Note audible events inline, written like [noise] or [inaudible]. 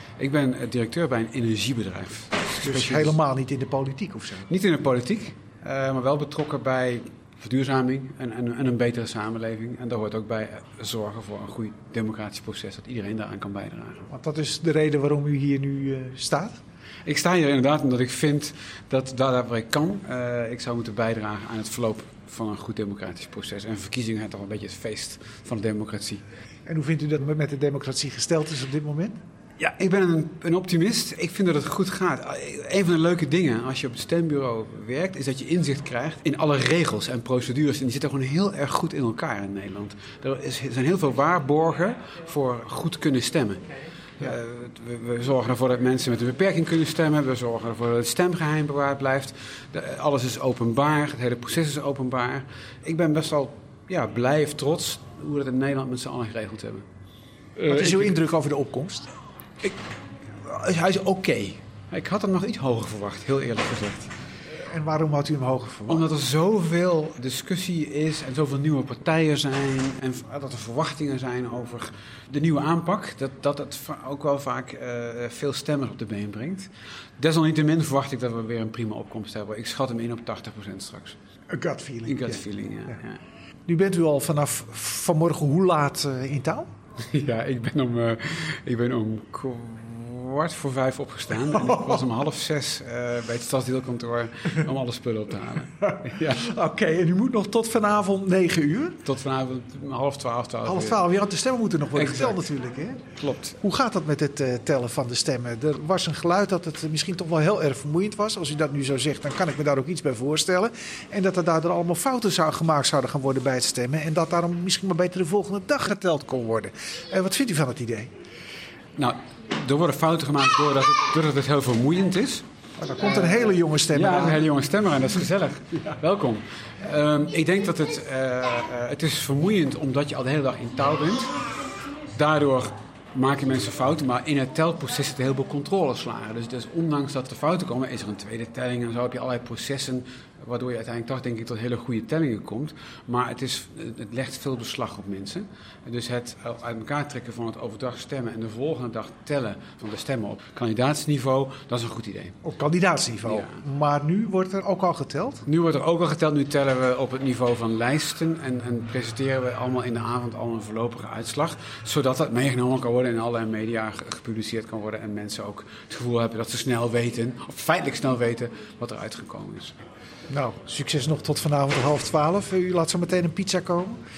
Ik ben eh, directeur bij een energiebedrijf. Dus Specialist- helemaal niet in de politiek of zo? Niet in de politiek, eh, maar wel betrokken bij verduurzaming en, en, en een betere samenleving. En daar hoort ook bij eh, zorgen voor een goed democratisch proces, dat iedereen daaraan kan bijdragen. Want dat is de reden waarom u hier nu eh, staat? Ik sta hier inderdaad omdat ik vind dat daar waar ik kan, eh, ik zou moeten bijdragen aan het verloop van een goed democratisch proces. En verkiezingen zijn toch een beetje het feest van de democratie. En hoe vindt u dat het met de democratie gesteld is op dit moment? Ja, ik ben een, een optimist. Ik vind dat het goed gaat. Een van de leuke dingen als je op het stembureau werkt, is dat je inzicht krijgt in alle regels en procedures. En die zitten gewoon heel erg goed in elkaar in Nederland. Er is- er zijn heel veel waarborgen voor goed kunnen stemmen. Eh, we, we zorgen ervoor dat mensen met een beperking kunnen stemmen. We zorgen ervoor dat het stemgeheim bewaard blijft. De- alles is openbaar. Het hele proces is openbaar. Ik ben best wel ja, blij of trots hoe we dat in Nederland met z'n allen geregeld hebben. Wat is uw indruk over de opkomst? Hij is oké. Ik had hem nog iets hoger verwacht, heel eerlijk gezegd. En waarom had u hem hoger verwacht? Omdat er zoveel discussie is en zoveel nieuwe partijen zijn. En v- dat er verwachtingen zijn over de nieuwe aanpak. Dat dat het va- ook wel vaak eh, veel stemmers op de been brengt. Desalniettemin verwacht ik dat we weer een prima opkomst hebben. Ik schat hem in op 80% straks. A gut feeling. Ik had ja. feeling, ja. ja. Nu bent u al vanaf vanmorgen hoe laat eh, in touw? [laughs] Ja, ik ben om, eh, ik ben om kwart voor vijf opgestaan. En ik was om half zes eh, bij het stadsdeelkantoor om alle spullen op te halen. Ja, Oké, en u moet nog tot vanavond 9 uur. tot vanavond om half twaalf, twaalf. Half uur. 12, ja, want de stemmen moeten nog worden Exact. geteld natuurlijk. Hè? Klopt. Hoe gaat dat met het eh, tellen van de stemmen? Er was een geluid dat het eh, misschien toch wel heel erg vermoeiend was. Als u dat nu zo zegt, dan kan ik me daar ook iets bij voorstellen. En dat er daardoor allemaal fouten zou, gemaakt zouden gaan worden bij het stemmen. En dat daarom misschien maar beter de volgende dag geteld kon worden. Eh, wat vindt u van het idee? Nou, er worden fouten gemaakt doordat het, doordat het heel vermoeiend is. Oh, daar komt een hele jonge stem Ja, aan. een hele jonge stemmer en dat is gezellig. Welkom. Ehm, ik denk dat het, eh, eh, het is vermoeiend omdat je al de hele dag in touw bent. Daardoor maken mensen fouten, maar in het telproces zitten heel veel controleslagen. Dus, dus ondanks dat er fouten komen, is er een tweede telling en zo heb je allerlei processen. Waardoor je uiteindelijk toch denk ik tot hele goede tellingen komt. Maar het, is, het legt veel beslag op mensen. Dus het uit elkaar trekken van het overdag stemmen en de volgende dag tellen van de stemmen op kandidaatsniveau, dat is een goed idee. Op kandidaatsniveau. Ja. Maar nu wordt er ook al geteld. Nu wordt er ook al geteld, nu tellen we op het niveau van lijsten en, en presenteren we allemaal in de avond al een voorlopige uitslag. Zodat dat meegenomen kan worden en in allerlei media ge- gepubliceerd kan worden en mensen ook het gevoel hebben dat ze snel weten, of feitelijk snel weten, wat er uitgekomen is. Nou, succes nog tot vanavond om half twaalf. U laat zo meteen een pizza komen.